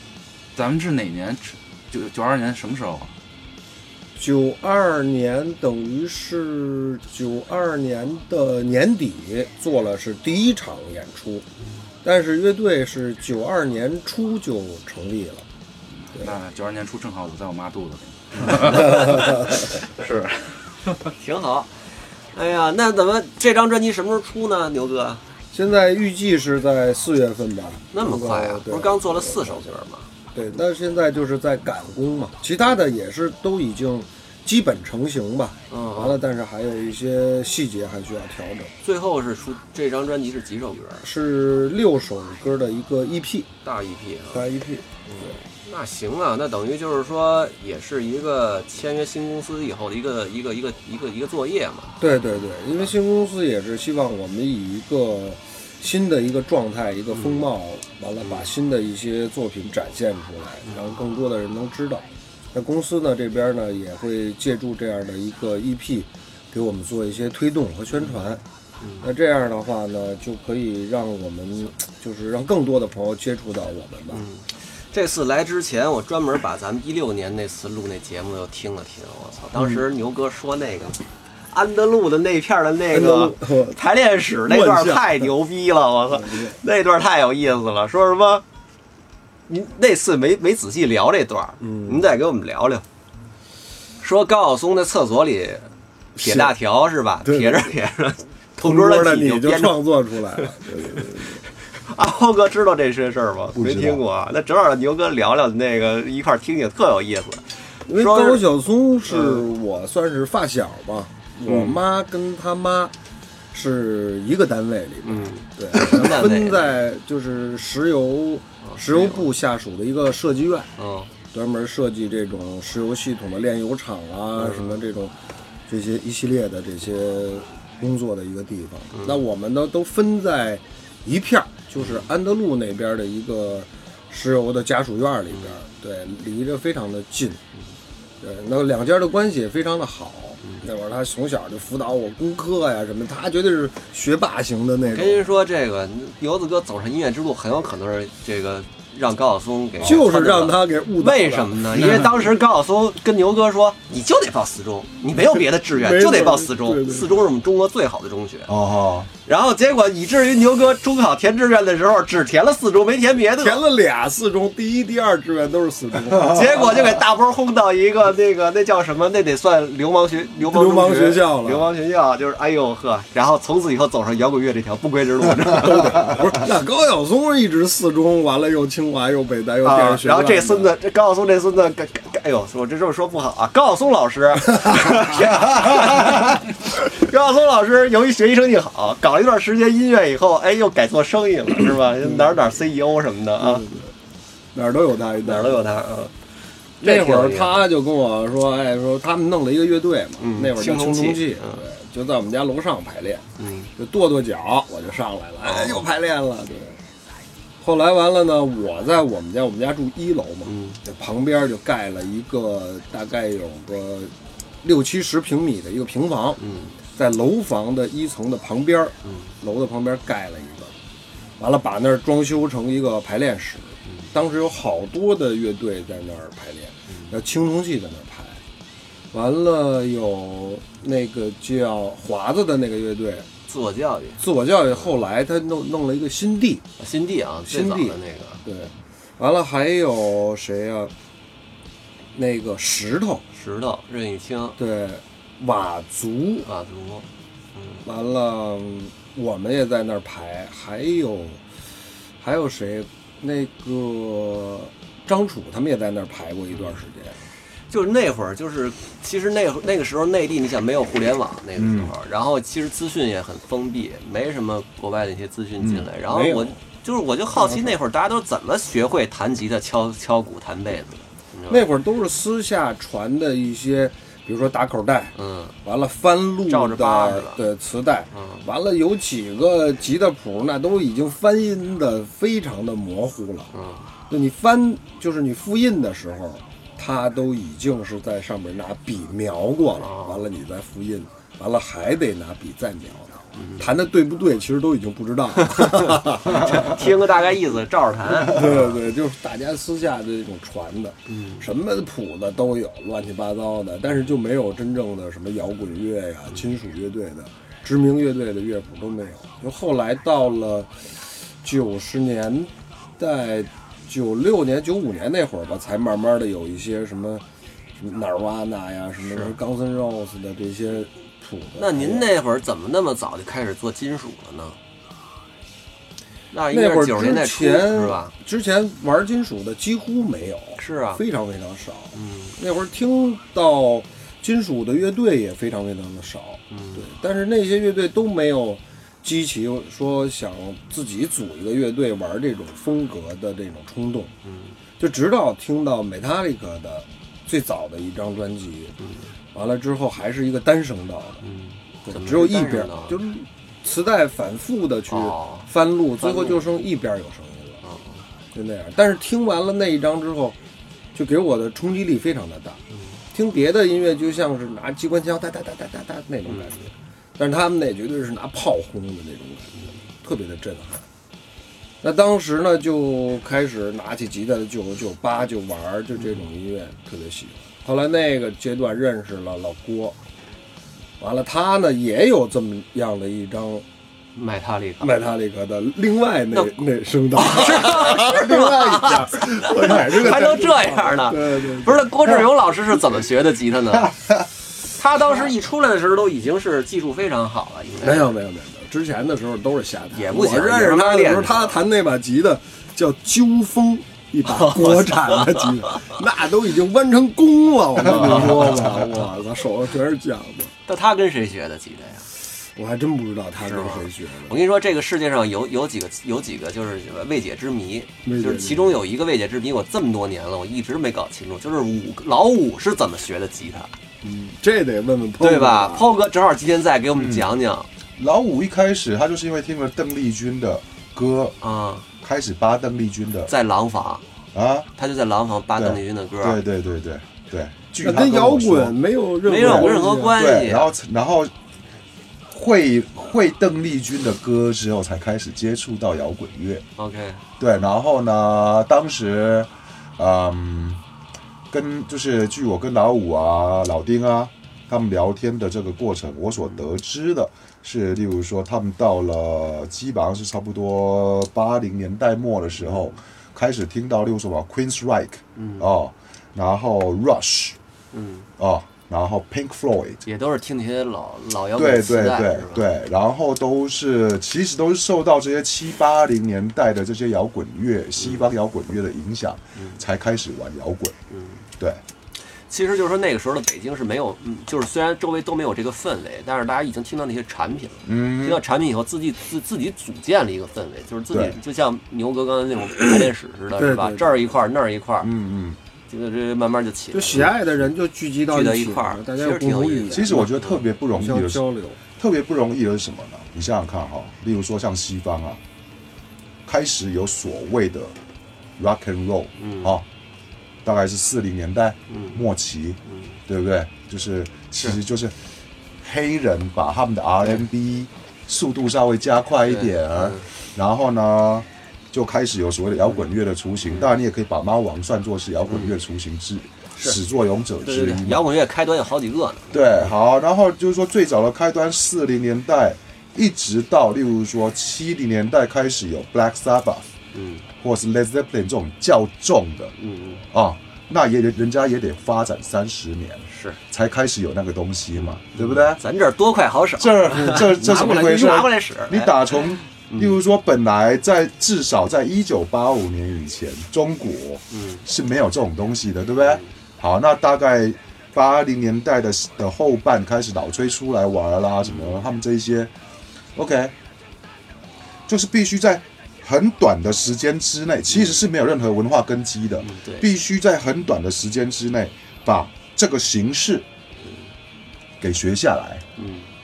咱们是哪年？九九二年什么时候啊？九二年等于是九二年的年底做了是第一场演出，但是乐队是九二年初就成立了。那九二年初正好我在我妈肚子里。 挺好。哎呀，那怎么这张专辑什么时候出呢？牛哥，现在预计啊是在四月份吧，那么快啊能够？哦对不是刚做了四首歌吗？对，那现在就是在赶工嘛，其他的也是都已经基本成型吧。嗯完了，但是还有一些细节还需要调整，最后是出这张专辑是几首歌？是六首歌的一个 EP 大一批啊。大 E EP。那行啊，那等于就是说，也是一个签约新公司以后的一个一个一个一个一个作业嘛。对对对，因为新公司也是希望我们以一个新的一个状态、一个风貌，完了把新的一些作品展现出来，让更多的人能知道。那公司呢这边呢也会借助这样的一个 EP，给我们做一些推动和宣传。那这样的话呢，就可以让我们就是让更多的朋友接触到我们吧。嗯这次来之前，我专门把咱们一六年那次录那节目又听了听。我操，当时牛哥说那个安德路的那片儿的那个 安德路排练室那段太牛逼了，我操，那段太有意思了。说什么？您那次没没仔细聊这段，嗯，您再给我们聊聊。说高晓松在厕所里铁大条是吧？对铁着铁着，同桌桌的 你就就编出创作出来了，对对对 阿浩哥知道这些事儿吗？不知没道听过啊。那正好牛哥聊聊那个一块儿听听，特有意思。因为说是高晓松是我算是发小嘛，我妈跟他妈是一个单位里面，对，么单位嗯分在就是石油石油部下属的一个设计院，嗯，专门设计这种石油系统的炼油厂嗯啊，什么这种这些一系列的这些工作的一个地方。嗯那我们呢都分在一片儿，就是安德路那边的一个石油的家属院里边儿，对，嗯离着非常的近。对，那两家的关系也非常的好。嗯那会儿他从小就辅导我功课呀什么，他绝对是学霸型的那跟您种，说这个牛子哥走上音乐之路，很有可能是这个让高晓松给就是让。他给误导了。为什么呢？因为当时高晓松跟牛哥说：“你就得报四中，你没有别的志愿， 没就得错报四中。对对四中是我们中国最好的中学。哦，然后结果以至于牛哥中考填志愿的时候，只填了四中，没填别的。填了俩四中，第一、第二志愿都是四 中。结果就给大波轰到一 个那个那叫什么？那得算流氓学流氓中流氓学校了流氓学校就是哎呦呵，然后从此以后走上摇滚乐这条不归之路， 不是，那高晓松一直四中，完了又清华又北大又电啊视学院的、然后这孙子这高晓松这孙子改改改哎呦，我这这么说不好啊！高晓松老 师，高晓松老师由于学习成绩好，搞了一段时间音乐以后，哎，又改做生意了，是吧？嗯哪儿哪儿 CEO 什么的啊，哪儿都有他，哪儿都有他啊。那会儿他就跟我说：“哎，说他们弄了一个乐队嘛，嗯那会儿叫青铜青器铜器，嗯对，就在我们家楼上排练，嗯就跺跺脚，我就上来了，哎，又排练了，对。后来完了呢，我在我们家，我们家住一楼嘛，嗯这旁边就盖了一个大概有个六七十平米的一个平房，嗯在楼房的一层的旁边儿，楼的旁边盖了一个，完了把那儿装修成一个排练室。当时有好多的乐队在那儿排练，然后青铜器在那儿排，完了有那个叫华子的那个乐队，自我教育，自我教育后来他弄弄了一个新地，新地啊，最新早地的那个对，完了还有谁呀、那个石头，石头任意清对，佤族，啊，如完了，嗯我们也在那儿排，还有还有谁？那个张楚他们也在那儿排过一段时间。就是那会儿，就是其实那会儿那个时候内地，你想没有互联网那个时嗯候，然后其实资讯也很封闭，没什么国外的一些资讯进来。然后嗯没有我就是我就好奇那会儿大家都怎么学会弹吉他、敲敲鼓、弹贝斯的， 你知道吗那会儿都是私下传的一些，比如说打口袋，嗯完了翻录照着扒是的吧对磁带，嗯完了有几个吉他谱那都已经翻音的非常的模糊了。嗯，就你翻，就是你复印的时候，它都已经是在上面拿笔描过哦了，完了你再复印，完了还得拿笔再描嗯它，弹的对不对，其实都已经不知道了。 听个大概意思，照着弹。对对对，就是大家私下的这种传的，嗯什么谱子都有，乱七八糟的，但是就没有真正的什么摇滚乐嗯呀、金属乐队的、知名乐队的乐谱都没有。就后来到了九十年代、九六年、九五年那会儿吧，才慢慢的有一些什么什么纳尔瓦纳呀、什么钢丝 Rose 的这些谱子。那您那会儿怎么那么早就开始做金属了呢？那应那该会是儿九十年代之初前是吧？？之前玩金属的几乎没有，是啊非常非常少。嗯那会儿听到金属的乐队也非常非常的少，嗯对，但是那些乐队都没有激起说想自己组一个乐队玩这种风格的这种冲动，嗯就直到听到 Metallica 的最早的一张专辑，完了之后还是一个单声道的，嗯，怎对，么只有是一单边声道的就是磁带反复的去哦翻录，最翻后录就剩一边有声音了，哦就那样。但是听完了那一张之后，就给我的冲击力非常的大。听别的音乐就像是拿机关枪哒哒哒哒哒哒那种感觉，但是他们那绝对是拿炮轰的那种感觉，特别的震撼。那当时呢，就开始拿起吉他就就扒就玩儿，就这种音乐特别喜欢。后来那个阶段认识了老郭，完了他呢也有这么样的一张麦塔利卡，麦塔利克的另外那啊那那声 道，另外一家，我也是个还能这样呢？对对，不是，那郭志勇老师是怎么学的吉他 呢？他当时一出来的时候都已经是技术非常好了，应该没有没有没有，没有之前的时候都是瞎弹，也不行我认识他的时候，他弹那把吉他叫纠风。一 把国产的吉他，那都已经弯成弓了，我跟 你说吧，我操，手上全是茧子，那他跟谁学的吉他呀？我还真不知道他是跟吗谁学我的。跟你说，这个世界上有有几个有几个就是未解之谜，未解之谜就是其中有一个未解之谜，我这么多年了，我一直没搞清楚，就是五老五是怎么学的吉他，嗯，这得问啊问对吧？抛抛哥正好今天在，给我嗯们讲讲老五一开始他就是因为听了邓丽君的歌，啊，开始扒邓丽君的在廊坊，啊，他就在廊坊扒对邓丽君的歌，对对对对对，据那他跟我摇说滚没有任何没有任何系啊关对，系然。后然后会会邓丽君的歌之后，才开始接触到摇滚乐。 OK，对，然后呢，当时，嗯，跟就是据我跟老五啊、老丁啊他们聊天的这个过程，我所得知的是，例如说他们到了基本上是差不多八零年代末的时候，开始听到例如什么 Queen's Reich，嗯，哦，然后 Rush，嗯，哦，然后 Pink Floyd。也都是听那些老老摇对滚对磁带，对是吧对，然后都是其实都是受到这些七八零年代的这些摇滚乐、西方摇滚乐的影响，才开始玩摇滚。嗯，对，其实就是说那个时候的北京是没有，嗯，就是虽然周围都没有这个氛围，但是大家已经听到那些产品了，听嗯到产品以后，自己自自己组建了一个氛围，就是自对己就像牛哥刚才那种排练室似的，对是吧？对这儿一块儿，那儿一块儿，嗯嗯。这个这慢慢就起来就了。喜爱的人就聚集到聚到一起块儿了，大其家实有挺共有同意语思言，其实我觉得特别不容易互的相是，交流。特别不容易的是什么呢？你想想看哈、例如说像西方啊，开始有所谓的 rock and roll，嗯啊，大概是四零年代嗯末期，嗯对不对？就是其实就是黑人把他们的 R&B 速度稍微加快一点，嗯然后呢。就开始有所谓的摇滚乐的雏嗯形，当然你也可以把猫王算作是摇滚乐雏形之、始作俑者对之一对嘛。嗯对，摇滚乐开端有好几个呢。对，好，然后就是说最早的开端四零年代，一直到例如说七零年代开始有 Black Sabbath 嗯或是 Led Zeppelin 这种较重的嗯嗯，啊，那也得人家也得发展三十年是，才开始有那个东西嘛，对不对？咱这儿多快好 少，这这这拿怎过么来回你事？拿过来使，你哎打从，例如说，本来在至少在一九八五年以前，中国嗯是没有这种东西的，对不对？好，那大概八零年代的的后半开始老吹出来玩啦，什么他们这一些，OK，就是必须在很短的时间之内，其实是没有任何文化根基的，嗯对，必须在很短的时间之内把这个形式给学下来。嗯